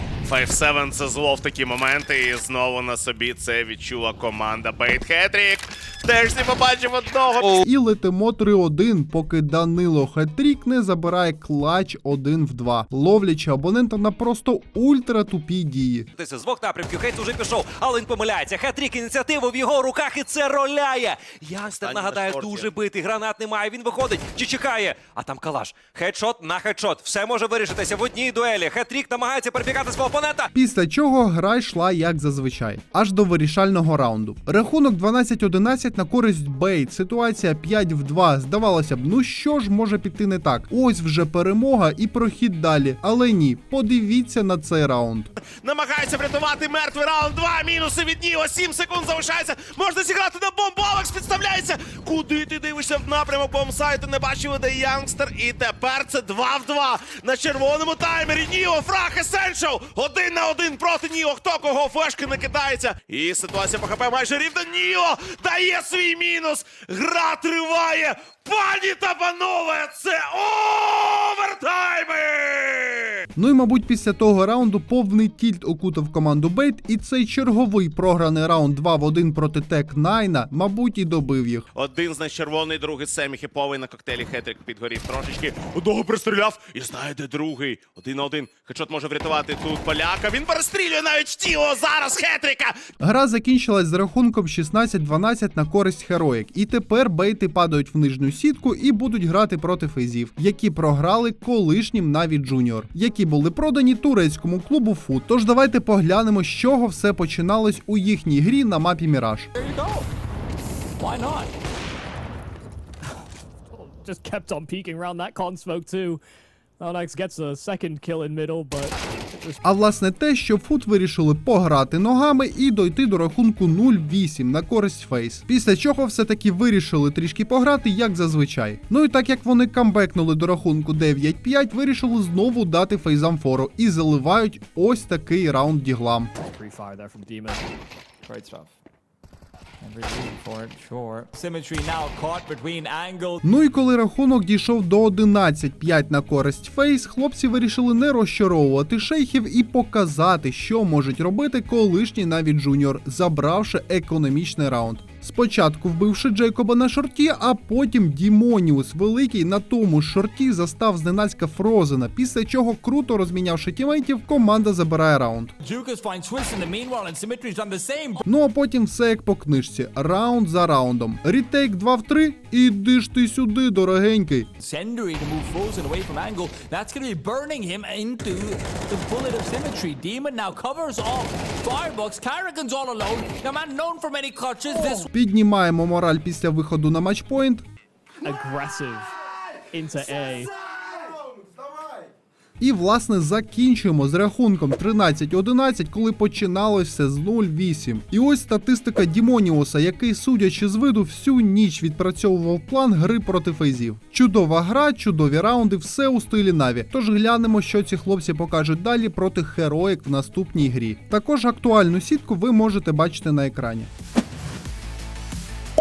5-7 це зло в такі моменти, і знову на собі це відчула команда Бейт Хетрік. Теж не побачив одного. і летимо 3-1, поки Данило Хетрік не забирає клач 1 в 2, ловлячи абонента на просто ультра тупі дії. З двох напрямків Хейтс уже пішов, але він помиляється. Хетрік ініціативу в його руках і це роляє. Янстер, Останній нагадаю, дуже битий. Гранат немає. Він виходить чи чекає. А там калаш. Хедшот на хедшот. Все може вирішитися в одній дуелі. Хетрік намагається перебігати свого опонента. Після чого гра йшла як зазвичай, аж до вирішального раунду. Рахунок 12-11 на користь Бейт. Ситуація 5 в 2. Здавалося б, ну що ж може піти не так? Ось вже перемога і прохід далі. Але ні, подивіться на цей раунд. Намагається врятувати мертвий раунд. Два мінуси від Ніо. Сім секунд залишається. Можна зіграти на бомбу. Підставляється. Куди ти дивишся в напрямок бомбсайту? Не бачив, де Янгстер. І тепер це два в два. На червоному таймері. Ніо, фраг Есеншал. Один на один проти Ніо. Хто кого флешки не кидається. І ситуація по ХП майже рівна. Ніо дає свій мінус. Гра триває. Пані та панове, це Ну і мабуть, після того раунду повний тільт окутав команду Бейт, і цей черговий програний раунд 2 в 1 проти Тек Найна, мабуть, і добив їх. Один з нас червоний, другий Семі хіповий на коктейлі Хетрик підгорів трошечки. Одного пристріляв і знає, де другий. Один на один. Хедшот може врятувати тут поляка. Він перестрілює навіть тіло зараз Хетрика. Гра закінчилась з рахунком 16-12 на користь Хероїк, і тепер бейти падають в нижню сітку і будуть грати проти фейзів, які програли колишнім Наві Джуніор, які були продані турецькому клубу Фу. Тож давайте поглянемо, з чого все починалось у їхній грі на мапі Міраж. Just kept on peeking around that con smoke too. Onyx gets a second kill in middle, but А власне те, що Фут вирішили пограти ногами і дойти до рахунку 0-8 на користь Фейс. Після чого все-таки вирішили трішки пограти, як зазвичай. Ну і так як вони камбекнули до рахунку 9-5, вирішили знову дати фейзам фору і заливають ось такий раунд діглам. free fire there from Demon. Great stuff. Ну і коли рахунок дійшов до 11-5 на користь Фейс, хлопці вирішили не розчаровувати шейхів і показати, що можуть робити колишній навіть Джуніор, забравши економічний раунд. Спочатку вбивши Джейкоба на шорті, а потім Дімоніус великий на тому ж шорті застав зненацька Фрозена, після чого круто розмінявши тімейтів, команда забирає раунд. Ну а потім все як по книжці, раунд за раундом. Рітейк 2 в 3, іди ж ти сюди, дорогенький. All alone. The man known for many clutches. This Піднімаємо мораль після виходу на. Aggressive. І, власне, закінчуємо з рахунком 13-11, коли починалося з 0-8. І ось статистика Дімоніуса, який, судячи з виду, всю ніч відпрацьовував план гри проти фейзів. Чудова гра, чудові раунди, все у стилі Наві. Тож глянемо, що ці хлопці покажуть далі проти Heroic в наступній грі. Також актуальну сітку ви можете бачити на екрані.